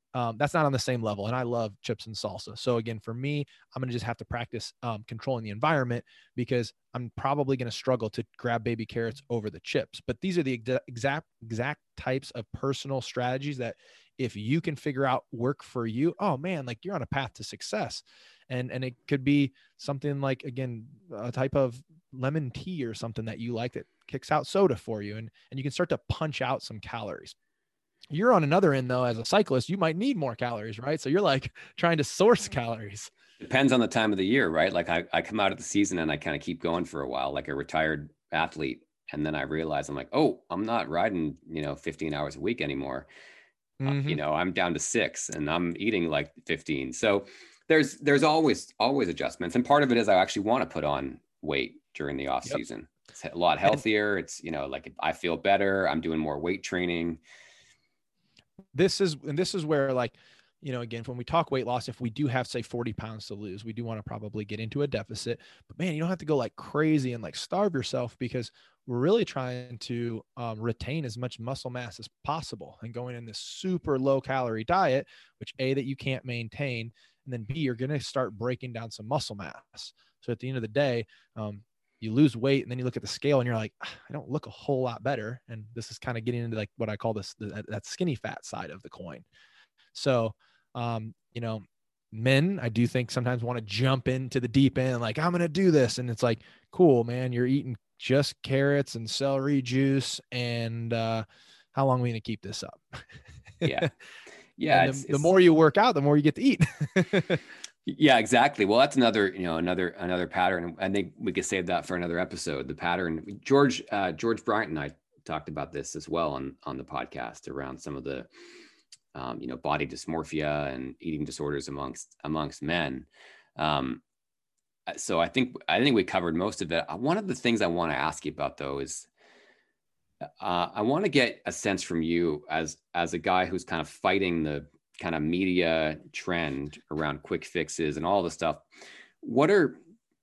um, that's not on the same level. And I love chips and salsa. So again, for me, I'm going to just have to practice um, controlling the environment because I'm probably going to struggle to grab baby carrots over the chips. But these are the exact exact types of personal strategies that if you can figure out work for you, oh man, like you're on a path to success. And and it could be something like again a type of lemon tea or something that you like that kicks out soda for you and and you can start to punch out some calories you're on another end though, as a cyclist, you might need more calories, right? So you're like trying to source calories. Depends on the time of the year, right? Like I, I come out of the season and I kind of keep going for a while, like a retired athlete. And then I realize I'm like, oh, I'm not riding, you know, 15 hours a week anymore. Mm-hmm. Uh, you mm-hmm. know, I'm down to six and I'm eating like 15. So there's there's always always adjustments. And part of it is I actually want to put on weight during the off yep. season. It's a lot healthier. It's, you know, like I feel better. I'm doing more weight training. This is, and this is where like, you know, again, when we talk weight loss, if we do have, say, 40 pounds to lose, we do want to probably get into a deficit. But man, you don't have to go like crazy and like starve yourself because we're really trying to um, retain as much muscle mass as possible and going in this super low calorie diet, which A, that you can't maintain. And then B, you're going to start breaking down some muscle mass. So at the end of the day, um, you lose weight and then you look at the scale and you're like, ah, I don't look a whole lot better. And this is kind of getting into like what I call this, the, that skinny fat side of the coin. So, um, you know, men, I do think sometimes want to jump into the deep end, like, I'm going to do this. And it's like, cool, man, you're eating just carrots and celery juice. And uh, how long are we going to keep this up? yeah. Yeah. the, it's, the more you work out, the more you get to eat. yeah, exactly. Well, that's another, you know, another, another pattern. I think we could save that for another episode. The pattern, George, uh, George Bryant and I talked about this as well on, on the podcast around some of the, um, you know, body dysmorphia and eating disorders amongst, amongst men. Um, uh, so I think I think we covered most of it. Uh, one of the things I want to ask you about though is uh, I want to get a sense from you as as a guy who's kind of fighting the kind of media trend around quick fixes and all the stuff. What are